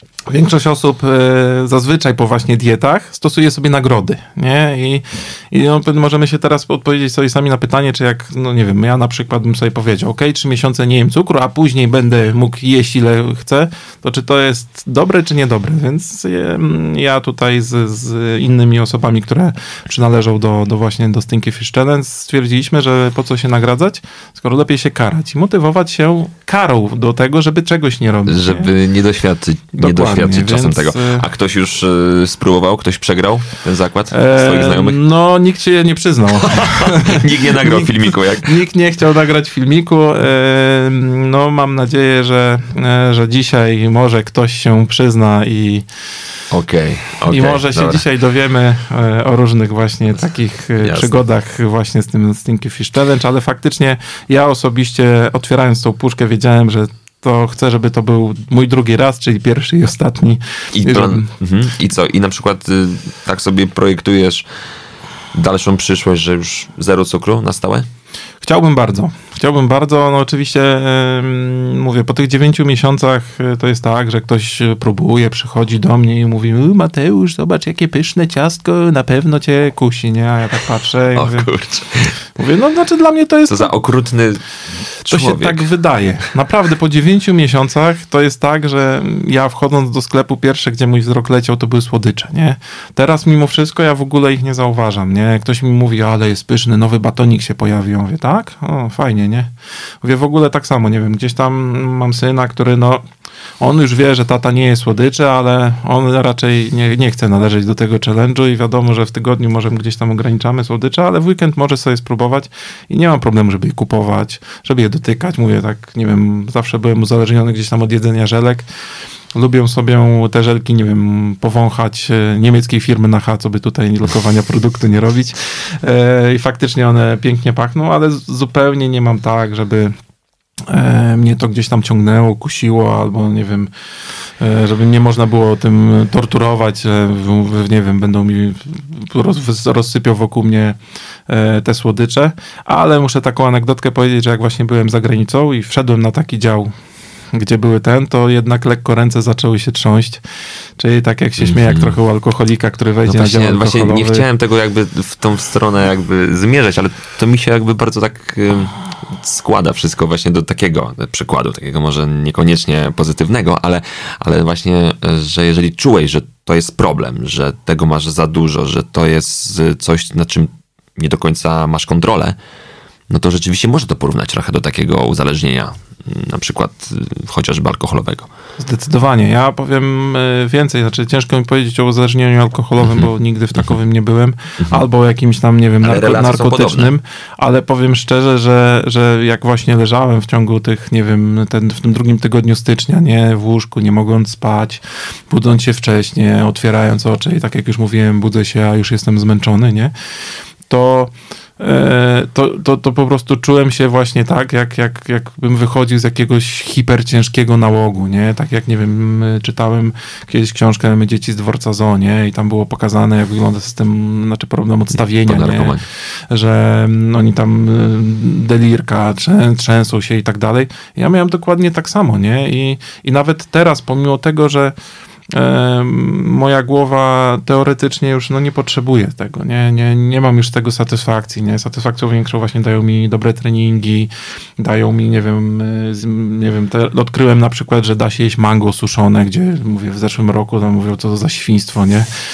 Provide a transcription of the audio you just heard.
Większość osób e, zazwyczaj po właśnie dietach stosuje sobie nagrody, nie? I, i no, możemy się teraz odpowiedzieć sobie sami na pytanie, czy jak, no nie wiem, ja na przykład bym sobie powiedział, ok, trzy miesiące nie jem cukru, a później będę mógł jeść ile chcę, to czy to jest dobre, czy niedobre? Więc ja tutaj z, z innymi osobami, które przynależą do, do właśnie do Stinky Fish Challenge stwierdziliśmy, że po co się nagradzać, skoro lepiej się karać i motywować się karą do tego, żeby czegoś nie robić. nie? Żeby nie doświadczyć, nie Dokładnie, doświadczyć czasem więc, tego. e, A ktoś już e, spróbował? Ktoś przegrał ten zakład? E, Swoich znajomych? No, nikt się nie przyznał. Nikt nie nagrał nikt- filmiku, jak nikt nie chciał nagrać filmiku. E, No, mam nadzieję, że, e, że dzisiaj może ktoś się przyzna i, Okej, okej. i może się dobra. dzisiaj dowiemy e, o różnych właśnie takich Jasne. przygodach właśnie z tym Stinky Fish Challenge, ale faktycznie ja osobiście otwierając tą puszkę wiedziałem, że to chcę, żeby to był mój drugi raz, czyli pierwszy i ostatni. I, żeby- plan, mhm. I co? I na przykład y, tak sobie projektujesz dalszą przyszłość, że już zero cukru na stałe? Chciałbym bardzo. Chciałbym bardzo. No oczywiście em, mówię, po tych dziewięciu miesiącach e, to jest tak, że ktoś e, próbuje, przychodzi do mnie i mówi "U, Mateusz, zobacz jakie pyszne ciastko, na pewno cię kusi, nie? A ja tak patrzę i O mówię, kurczę. mówię, no znaczy dla mnie to jest... Co za okrutny To się człowiek. tak wydaje. Naprawdę po dziewięciu miesiącach to jest tak, że ja wchodząc do sklepu pierwsze, gdzie mój wzrok leciał, to były słodycze, nie? Teraz mimo wszystko ja w ogóle ich nie zauważam, nie? Ktoś mi mówi, ale jest pyszny, nowy batonik się pojawił. Ja Mówię, tak? O, fajnie, nie? Mówię, w ogóle tak samo, nie wiem, gdzieś tam mam syna, który no, on już wie, że tata nie jest słodyczy, ale on raczej nie, nie chce należeć do tego challenge'u i wiadomo, że w tygodniu może gdzieś tam ograniczamy słodycze, ale w weekend może sobie spróbować i nie mam problemu, żeby je kupować, żeby je dotykać. Mówię tak, nie wiem, zawsze byłem uzależniony gdzieś tam od jedzenia żelek. Lubię sobie te żelki, nie wiem, powąchać e, niemieckiej firmy na H, co by tutaj lokowania produktu nie robić. E, I faktycznie one pięknie pachną, ale zupełnie nie mam tak, żeby mnie to gdzieś tam ciągnęło, kusiło, albo nie wiem, e, żeby nie można było tym torturować, że nie wiem, będą mi roz, rozsypiał wokół mnie e, te słodycze, ale muszę taką anegdotkę powiedzieć, że jak właśnie byłem za granicą i wszedłem na taki dział gdzie były ten, to jednak lekko ręce zaczęły się trząść. Czyli tak jak się śmieje, jak trochę u alkoholika, który No wejdzie na dział właśnie, właśnie nie chciałem tego jakby w tą stronę jakby zmierzać, ale to mi się jakby bardzo tak składa wszystko właśnie do takiego przykładu, takiego może niekoniecznie pozytywnego, ale, ale właśnie, że jeżeli czułeś, że to jest problem, że tego masz za dużo, że to jest coś, nad czym nie do końca masz kontrolę, no to rzeczywiście może to porównać trochę do takiego uzależnienia, na przykład y, chociażby alkoholowego. Zdecydowanie. Ja powiem e, więcej, znaczy ciężko mi powiedzieć o uzależnieniu alkoholowym, bo nigdy w takowym nie byłem, albo o jakimś tam, nie wiem, narko, narkotycznym, ale powiem szczerze, że, że jak właśnie leżałem w ciągu tych, nie wiem, ten, w tym drugim tygodniu stycznia, nie, w łóżku, nie mogąc spać, budząc się wcześnie, otwierając oczy i tak jak już mówiłem, budzę się, a już jestem zmęczony, nie, to to, to, to po prostu czułem się właśnie tak, jak, jak, jakbym wychodził z jakiegoś hiperciężkiego nałogu, nie? Tak jak, nie wiem, czytałem kiedyś książkę My dzieci z dworca Zoo, nie? I tam było pokazane, jak wygląda system, znaczy problem odstawienia, nie? Że oni tam delirka, trzę, trzęsą się i tak dalej. Ja miałem dokładnie tak samo, nie? I, i nawet teraz, pomimo tego, że moja głowa teoretycznie już no, nie potrzebuje tego, nie, nie, nie mam już tego satysfakcji, nie, satysfakcją większą właśnie dają mi dobre treningi, dają mi, nie wiem, z- nie wiem, te, odkryłem na przykład, że da się jeść mango suszone, gdzie, mówię, w zeszłym roku tam mówią, co to za świństwo, nie,